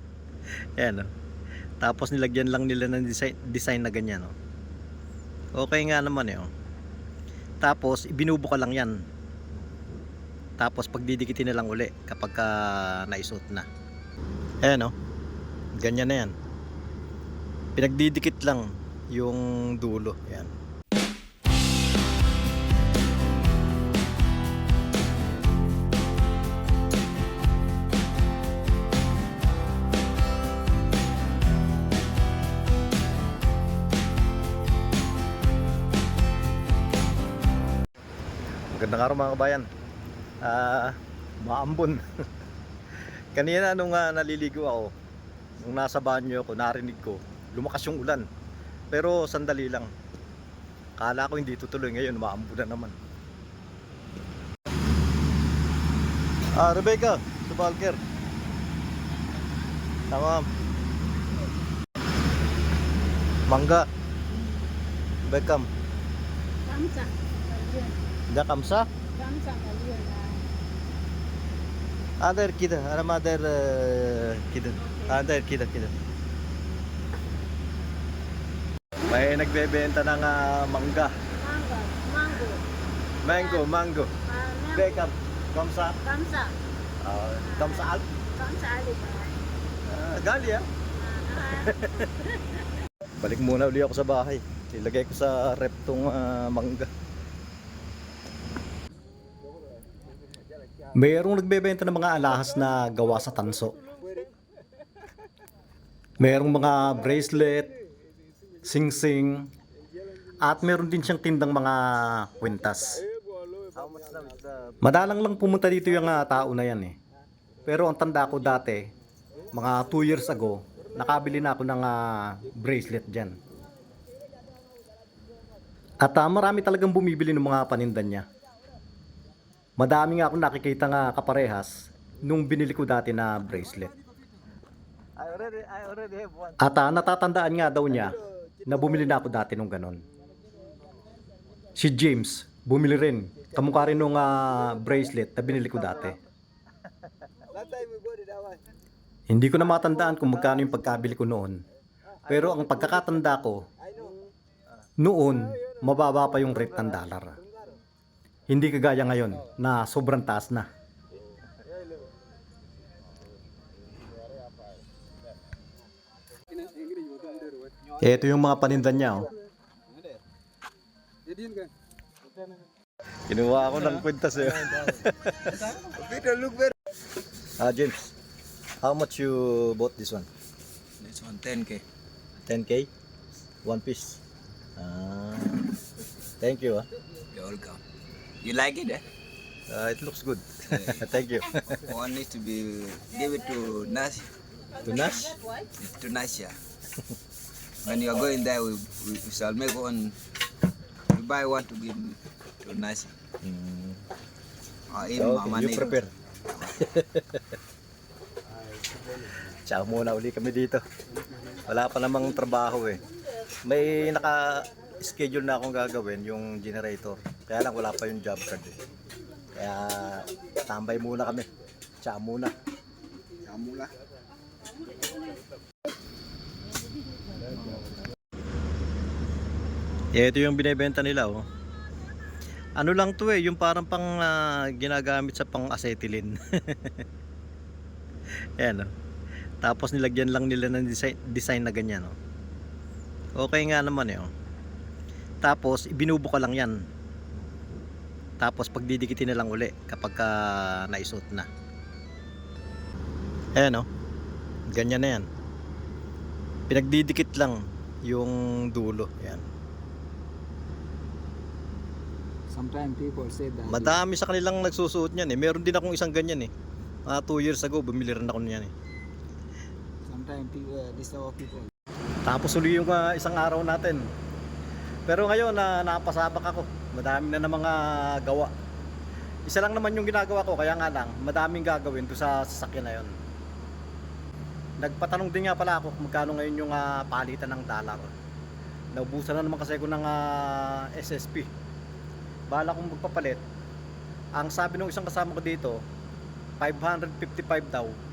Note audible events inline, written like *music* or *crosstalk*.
Ayan oh. Tapos nilagyan lang nila ng design, design na ganyan oh. Okay nga naman eh oh. Tapos ibinubuka lang yan. Tapos pagdidikitin na lang uli kapag ka naisuot na. Ayan oh. Ganyan na yan. Pinagdidikit lang yung dulo. Ayan. Magandang araw mga kabayan. Ah, maambon. *laughs* Kanina nung ah, naliligo ako, nung nasa banyo ako, narinig ko, lumakas yung ulan. Pero sandali lang. Kala ko hindi tutuloy ngayon, maambon na naman. Ah, Rebecca, Subalker. Tama. Mangga. Beckham. Kamsa, kalian. Da kamsa? Kamsa, kalian. Ader kida, ana mader kida. Ader kida kida. May nagbebenta ng ah, mangga. Mango, mango. Mango, mango. Ah, mango. Beckham. Kamsa. Kamsa. Ah, kamsa al. Kamsa alip. Ah, gali ah. *laughs* Balik muna uli ako sa bahay. Ilagay ko sa rep tong ah, mangga. Mayroong nagbebenta ng mga alahas na gawa sa tanso. Mayroong mga bracelet, sing-sing, at meron din siyang tindang mga kwintas. Madalang lang pumunta dito yung ah, tao na yan eh. Pero ang tanda ko dati, mga 2 years ago, nakabili na ako ng ah, bracelet dyan. At ah, marami talagang bumibili ng mga paninda niya. Madami nga akong nakikita nga kaparehas nung binili ko dati na bracelet. I already, I already have one. At ah, natatandaan nga daw niya na bumili na ako dati nung ganon. Si James, bumili rin. Kamukha rin nung ah, bracelet na binili ko dati. Hindi ko na matandaan kung magkano yung pagkabili ko noon. Pero ang pagkakatanda ko, noon, mababa pa yung rate ng dollar. Hindi kagaya ngayon na sobrang taas na. Ito yung mga paninda niya. Oh. Kinuha ako ng kwintas eh. Peter, look very. Ah, James, how much you bought this one? This one, 10k. 10k? One piece. Ah, thank you. Ah. You're welcome. You like it, eh? Ah, it looks good. *laughs* thank you. *laughs* One needs to be give it to Nas To Nash? to Nasya. when you are going there, we, we, we shall make one. We buy one to give to Nasya. Mm. Or even Okay, Mama you prepare. *laughs* Tsaka muna uli kami dito. Wala pa namang trabaho eh. May naka-schedule na akong gagawin, yung generator. Kaya lang wala pa yung job card eh. Kaya tambay muna kami. Tsaka muna. Kamula. Eh, ito yung binebenta nila oh. Ano lang to eh, yung parang pang ah, ginagamit sa pang acetylene. *laughs* Ayan oh. Tapos nilagyan lang nila ng design, design na ganyan oh. Okay nga naman eh oh. Tapos ibinubuka lang yan. Tapos pagdidikitin na lang uli kapag ka naisuot na. Ayan oh. Ganyan na yan. Pinagdidikit lang yung dulo. Ayan. Sometimes people say that Madami sa kanilang nagsusuot niyan eh. Meron din akong isang ganyan eh. Mga 2 years ago, bumili rin ako niyan eh. sometimes people, uh, this people Tapos uli yung ah, isang araw natin. Pero ngayon na napasabak ako. Madami na ng mga gawa. Isa lang naman yung ginagawa ko, kaya nga lang, madaming gagawin doon sa sasakyan na yun. Nagpatanong din nga pala ako magkano ngayon yung ah, palitan ng dollar. Naubusan na naman kasi ako ng ah, SSP. Bala kong magpapalit. Ang sabi ng isang kasama ko dito, 555 daw